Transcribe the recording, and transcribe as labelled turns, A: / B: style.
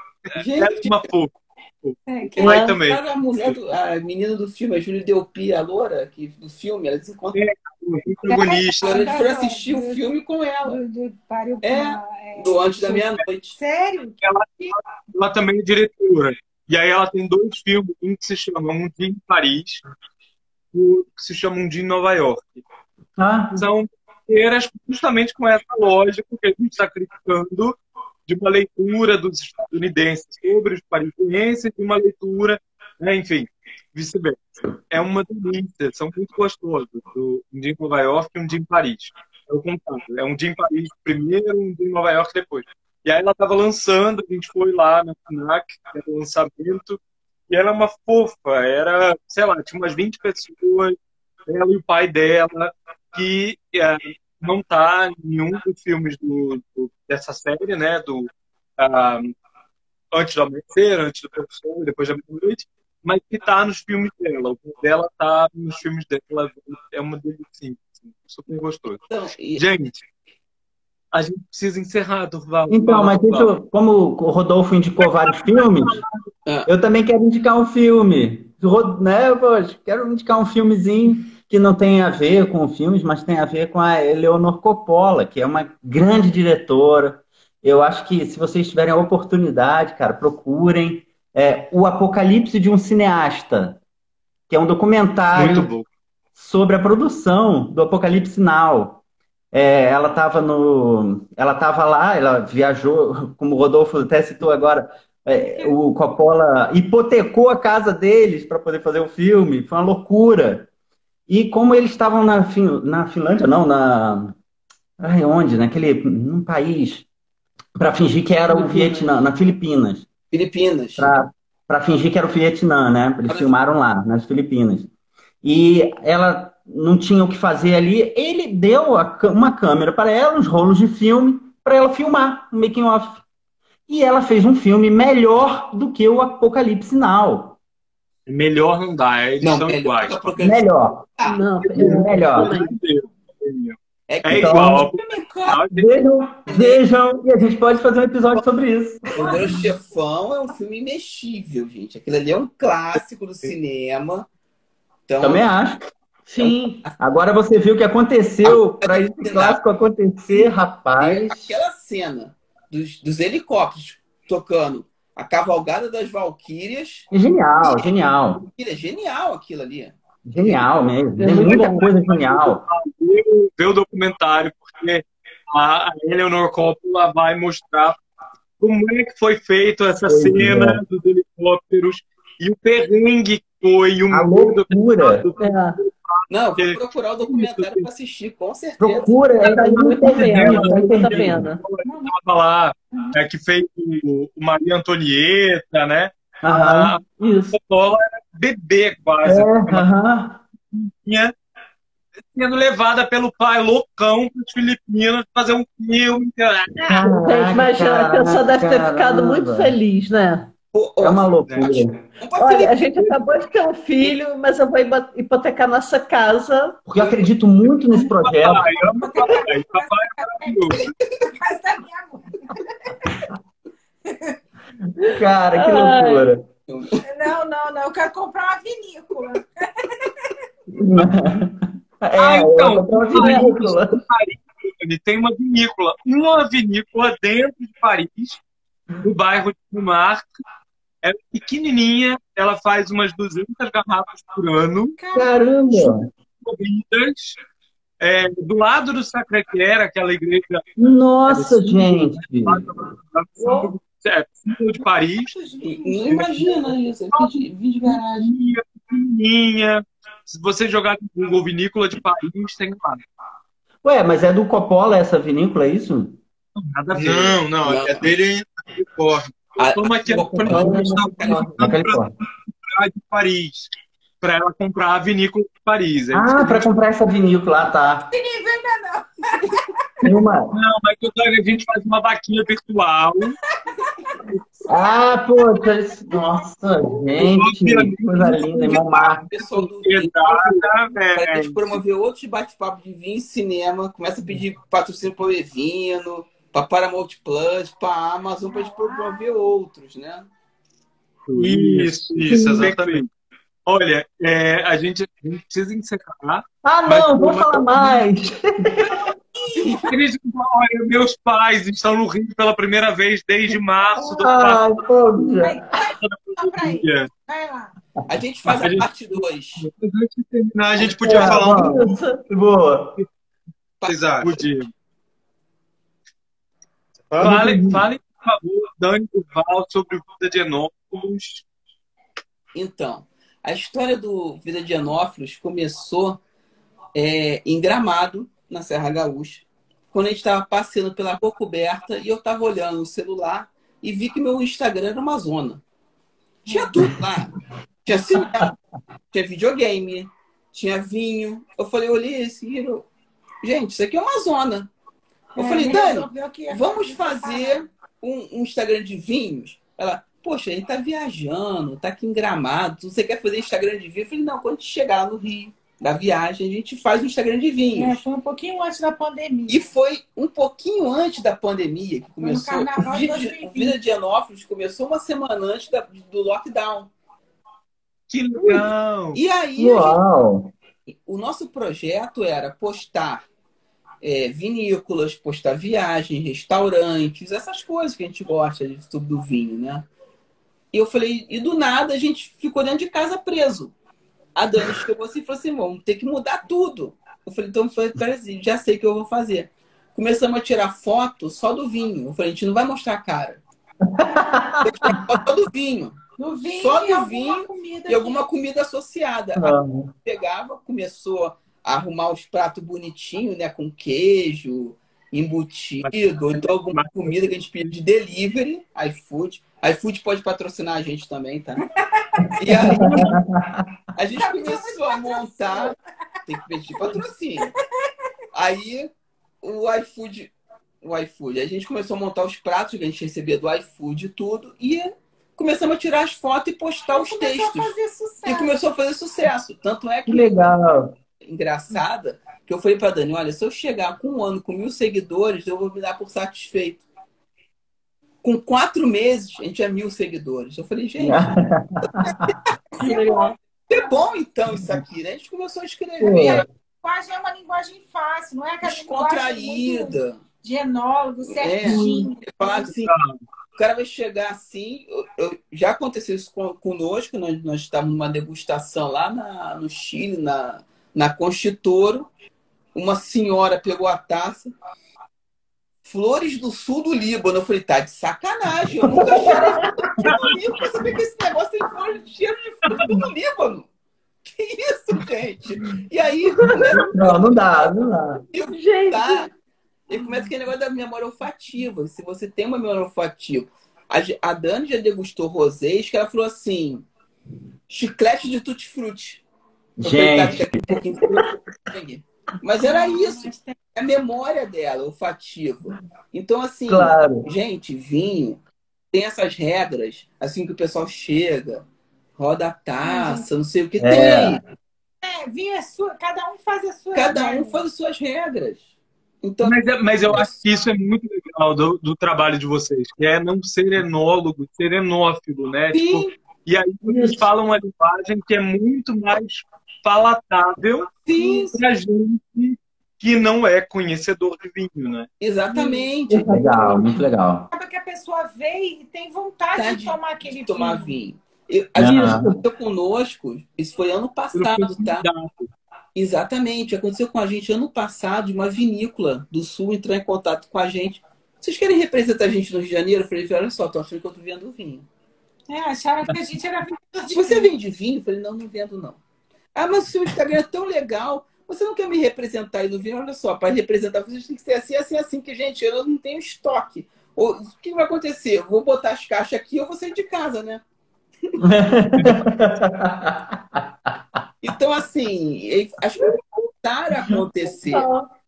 A: Ela é
B: Gente,
A: uma fofa.
C: É, que-
D: É.
A: também.
B: A mulher do, a menina do filme, a Júlia Delpy, a loura que, do filme, elas se encontram.
A: O protagonista.
B: Eles foram assistir o filme com ela,
C: do, do,
B: É.
C: é.
B: do antes da meia-noite.
C: Sério?
A: Ela também é diretora. E aí ela tem dois filmes, um que se chama Um Dia em Paris e outro que se chama Um Dia em Nova York.
E: Ah,
A: são feiras justamente com essa lógica que a gente está criticando de uma leitura dos estadunidenses sobre os parisienses e uma leitura, né, enfim, vice-versa. É uma delícia, são muito gostosos. Um dia em Nova York e um dia em Paris. É o contrário. É um dia em Paris primeiro, um dia em Nova York depois. E aí ela estava lançando, a gente foi lá na FNAC, era o lançamento, e ela é uma fofa, era, sei lá, tinha umas 20 pessoas, ela e o pai dela, que é, não tá em nenhum dos filmes do, do- dessa série, né? Do, ah, antes do amanhecer, antes do professor, depois da meia-noite, mas que tá nos filmes dela. O filme dela tá nos filmes dela. É uma delicinha, assim, super gostoso.
B: Então, e-
A: Gente, a gente precisa encerrar, Durval.
E: Então, mas eu, como o Rodolfo indicou vários filmes,
B: Ah.
E: eu também quero indicar um filme. Né, poxa, quero indicar um filmezinho que não tem a ver com filmes, mas tem a ver com a Eleonor Coppola, que é uma grande diretora. Eu acho que se vocês tiverem a oportunidade, cara, procurem é, O Apocalipse de um Cineasta, que é um documentário sobre a produção do Apocalipse Now. É, ela estava no, ela estava lá, ela viajou, como o Rodolfo até citou agora, é, o Coppola hipotecou a casa deles para poder fazer o filme, foi uma loucura. E como eles estavam na, Fin- na Finlândia, não, na ai, onde? Naquele num país para fingir que era o Vietnã, na Filipinas
B: Filipinas.
E: para fingir que era o Vietnã, né? Eles filmaram lá, nas Filipinas. E ela não tinha o que fazer ali. Ele deu uma câmera para ela, uns rolos de filme, para ela filmar um making off. E ela fez um filme melhor do que o Apocalipse Now.
A: Melhor não dá, eles
B: Não,
A: são
B: melhor
A: iguais.
B: que a Apocalipse.
E: Melhor,
B: Ah,
D: Não,
E: melhor.
B: é que
A: É
E: Então-
A: igual.
E: Vejam, vejam, e a gente pode fazer um episódio sobre isso.
B: O Meu Chefão é um filme imexível, gente. Aquilo ali é um clássico do cinema. Então,
E: Também acho.
D: sim.
E: Agora você viu o que aconteceu para esse clássico acontecer, rapaz.
B: aquela cena dos, dos helicópteros tocando a cavalgada das Valquírias,
E: Genial, genial.
B: é genial aquilo ali.
E: Genial mesmo.
D: É
E: Tem
D: muito
E: muita coisa genial.
A: ver o documentário, porque a Eleanor Coppola vai mostrar como é que foi feito essa
E: Pois
A: cena dos helicópteros e o perrengue que foi, o
E: A loucura.
D: É.
B: Não, vou procurar o documentário para assistir, com certeza.
E: Procura, é
D: Vale muito pena, vale muito a
A: que
D: pena.
A: estava lá, é, que fez o, o Maria Antonieta, né?
E: Aham.
A: A
D: Isso.
A: Coppola era bebê
E: É,
A: quase,
E: aham.
A: tinha sendo levada pelo pai loucão para as Filipinas fazer um filme.
D: Gente, imagina, a pessoa deve ter ficado muito feliz, né?
B: Ô, ô,
E: É uma loucura.
B: vamos pra
D: Olha, a gente acabou de ter um filho, mas eu vou hipo- hipotecar nossa casa.
E: Porque eu acredito muito nesse projeto.
A: Papai, ama papai, papai é maravilhoso.
C: Mãe.
E: Cara, que loucura.
C: Não, não, não. Eu quero comprar uma vinícola.
E: É,
A: Ah, então,
E: eu uma vinícola.
A: Ele tem uma vinícola, uma vinícola dentro de Paris, no bairro de Montmartre. É pequenininha, ela faz umas 200 garrafas por ano,
E: Caramba!
A: corridas. É, do lado do Sacré-Cœur, aquela igreja
E: Nossa, gente!
A: é, símbolo de Paris,
B: Não imagina isso, é vídeo de garagem.
A: pequenininha. Se você jogar no Google Vinícola de Paris, tem lá.
E: Ué, mas é do Coppola essa vinícola, é isso?
A: Nada a ver.
F: Não, não, é dele em Califórnia.
A: Toma aqui
B: um-
A: comprar de Paris. Para ela comprar a vinícola de Paris. Aí
E: Ah, para comprar essa vinícola, ah, tá. Tem uma...
A: Não, mas a gente faz uma vaquinha virtual.
E: Ah, poxa, isso- nossa, gente, que coisa linda, em Montmartre.
B: pessoal do vinho,
A: Exatamente.
B: para a gente promover outros bate-papos de vinho e cinema, começa a pedir patrocínio para o Evino, para Paramount Plus, para a Amazon, para a gente promover outros, né?
A: Isso,
F: Isso, exatamente.
A: Olha, é, a, gente, a gente precisa encerrar.
E: Ah, não, vou falar mais.
A: Eles, olha, meus pais estão no Rio pela primeira vez desde março do
E: Ai,
A: passado
C: lá.
B: A gente faz
A: A
B: a
A: gente-
B: parte 2.
F: Antes de terminar, a gente podia
E: É,
F: falar um
E: vamos. Boa.
F: Exato.
A: Podia. Fale, fale, por favor, Dani Duval, sobre Vida de Enópolis.
B: Então, a história do Vida de Anófilos começou é, em Gramado, na Serra Gaúcha, quando a gente estava passeando pela rua coberta e eu estava olhando o celular e vi que meu Instagram era uma zona. Tinha tudo lá. Tinha cinema, tinha videogame, tinha vinho. Eu falei, olhei esse eu... Gente, isso aqui é uma zona. Eu
C: É,
B: falei, Dani, vamos
C: fazer
B: um, um Instagram de vinhos Ela, poxa, a gente tá viajando, tá aqui em Gramado, você quer fazer Instagram de vinho? Eu falei, não, quando a gente chegar lá no Rio, da viagem, a gente faz um Instagram de vinhos.
C: É, foi um pouquinho antes da pandemia.
B: E foi um pouquinho antes da pandemia que
C: Foi no
B: começou.
C: carnaval
B: O
C: de
B: Vida de,
C: 2020.
B: o Vida de Enópolis começou uma semana antes da- do lockdown.
A: Que legal!
B: E aí, a gente- o nosso projeto era postar é, vinícolas, postar viagens, restaurantes, essas coisas que a gente gosta de, sobre do vinho, né? E eu falei, e do nada a gente ficou dentro de casa preso. A Dani chegou assim e falou assim: vamos ter que mudar tudo. Eu falei, então foi, peraí, já sei o que eu vou fazer. Começamos a tirar foto só do vinho. Eu falei, a gente não vai mostrar a cara. Só do vinho.
C: No vinho
B: Só
C: e
B: do
C: alguma
B: vinho
C: comida.
B: E alguma comida associada.
E: Amo.
B: pegava, começou arrumar os pratos bonitinhos, né? Com queijo, embutido, ou então alguma comida que a gente pedia de delivery, iFood. iFood pode patrocinar a gente também, tá? E aí a gente começou a montar. Tem que pedir patrocínio. Aí o iFood. O iFood. A gente começou a montar os pratos que a gente recebia do iFood e tudo. E começamos a tirar as fotos e postar os
C: Começou
B: textos.
C: a fazer
B: E começou a fazer sucesso. Tanto é
E: Que
B: que
E: legal!
B: Engraçada que eu falei pra Dani, olha, se eu chegar com um ano com mil seguidores, eu vou me dar por satisfeito. Com quatro meses, a gente tinha mil seguidores. Eu falei, gente, é bom então isso aqui, né? A gente começou a escrever,
C: A linguagem é uma linguagem fácil, não é aquela linguagem muito
B: descontraída.
C: de enólogo, certinho.
B: Eu falava assim, o cara vai chegar assim. eu- eu- já aconteceu isso com- conosco, nós, nós estávamos numa degustação lá na- no Chile, na, na Constituro. Uma senhora pegou a taça. Flores do sul do Líbano. Eu falei, tá de sacanagem. Eu nunca cheirei flores do Líbano pra saber que esse negócio tem flores de cheiro de flores do Líbano. Que isso, gente? E aí, começa
E: Não, não dá, não dá.
D: Gente,
B: tá? E começa aquele negócio da memória olfativa. Se você tem uma memória olfativa. A, a Dani já degustou rosés que ela falou assim: chiclete de tutti-frutti. Tá,
E: Gente.
B: Mas era isso, é a memória dela, olfativa. Então, assim,
E: claro.
B: gente, vinho tem essas regras, assim que o pessoal chega, roda a taça, não sei o que
E: É.
B: tem.
C: É, vinho é sua, cada um faz a sua.
B: Cada um
C: regra.
B: faz as suas regras. Então,
A: Mas, é- mas eu acho que isso é muito legal do, do trabalho de vocês, que é não ser enólogo, ser enófilo, né? Tipo, e aí vocês
D: Isso.
A: falam uma linguagem que é muito mais palatável pra gente que não é conhecedor de vinho, né?
B: exatamente.
E: Legal, muito legal.
C: Acaba que a pessoa vê e tem vontade
B: Vontade
C: de tomar aquele
B: Tomar
C: vinho.
B: vinho. Eu- a gente
E: Aham.
B: aconteceu conosco, isso foi ano passado, tá? Exatamente, aconteceu com a gente ano passado, uma vinícola do sul entrou em contato com a gente. Vocês querem representar a gente no Rio de Janeiro? Eu falei, olha só, tô achando que eu tô vendo vinho.
C: É, acharam que a gente era vendedor de
B: Você
C: vinho.
B: vende vinho? Eu falei, não, não vendo, não. Ah, mas o seu Instagram é tão legal. Você não quer me representar aí no vinho? Olha só, para representar vocês tem que ser assim, assim, assim, que, gente, eu não tenho estoque. Ou, o que vai acontecer? Eu vou botar as caixas aqui eu vou sair de casa, né? Então, assim, as coisas voltaram a acontecer.